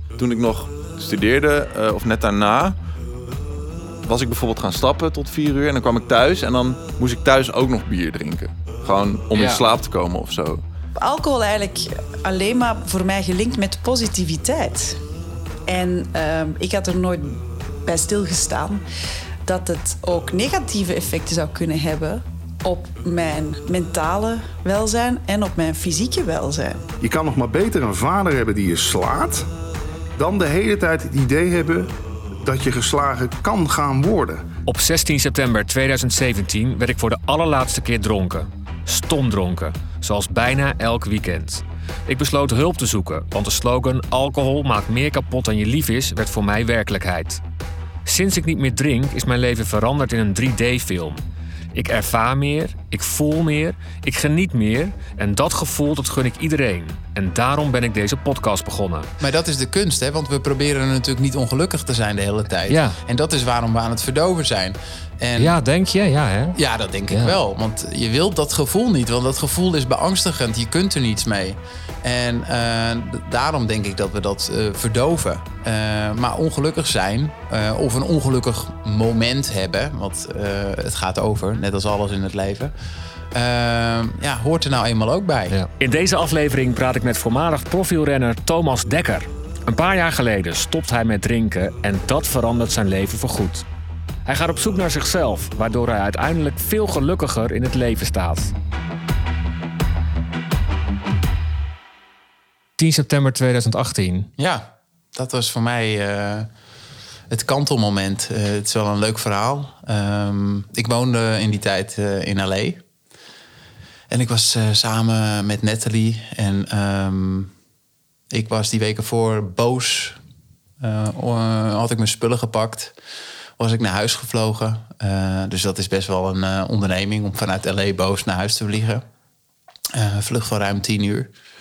Toen ik nog studeerde, uh, of net daarna, was ik bijvoorbeeld gaan stappen tot vier uur. En dan kwam ik thuis en dan moest ik thuis ook nog bier drinken. Gewoon om in slaap te komen of zo. Alcohol eigenlijk alleen maar voor mij gelinkt met positiviteit. En uh, ik had er nooit bij stilgestaan dat het ook negatieve effecten zou kunnen hebben op mijn mentale welzijn en op mijn fysieke welzijn. Je kan nog maar beter een vader hebben die je slaat, dan de hele tijd het idee hebben dat je geslagen kan gaan worden. Op 16 september 2017 werd ik voor de allerlaatste keer dronken. Stomdronken, zoals bijna elk weekend. Ik besloot hulp te zoeken, want de slogan alcohol maakt meer kapot dan je lief is werd voor mij werkelijkheid. Sinds ik niet meer drink, is mijn leven veranderd in een 3D-film. Ik ervaar meer, ik voel meer, ik geniet meer en dat gevoel dat gun ik iedereen. En daarom ben ik deze podcast begonnen. Maar dat is de kunst, hè? want we proberen natuurlijk niet ongelukkig te zijn de hele tijd. Ja. En dat is waarom we aan het verdoven zijn. En ja, denk je? Ja, hè? Ja, dat denk ik wel. Want je wilt dat gevoel niet, want dat gevoel is beangstigend. Je kunt er niets mee. En uh, daarom denk ik dat we dat uh, verdoven. Uh, maar ongelukkig zijn, of een ongelukkig moment hebben, want het gaat over, net als alles in het leven. Ja, hoort er nou eenmaal ook bij. Ja. In deze aflevering praat ik met voormalig profielrenner Thomas Dekker. Een paar jaar geleden stopt hij met drinken en dat verandert zijn leven voorgoed. Hij gaat op zoek naar zichzelf, waardoor hij uiteindelijk veel gelukkiger in het leven staat. 10 september 2018. Ja, dat was voor mij uh, het kantelmoment. Uh, het is wel een leuk verhaal. Um, ik woonde in die tijd uh, in L.A. En ik was samen met Natalie. En um, ik was die weken voor boos. had ik mijn spullen gepakt. Was ik naar huis gevlogen. dus dat is best wel een onderneming om vanuit L.A. boos naar huis te vliegen. vlucht van ruim 10 uur.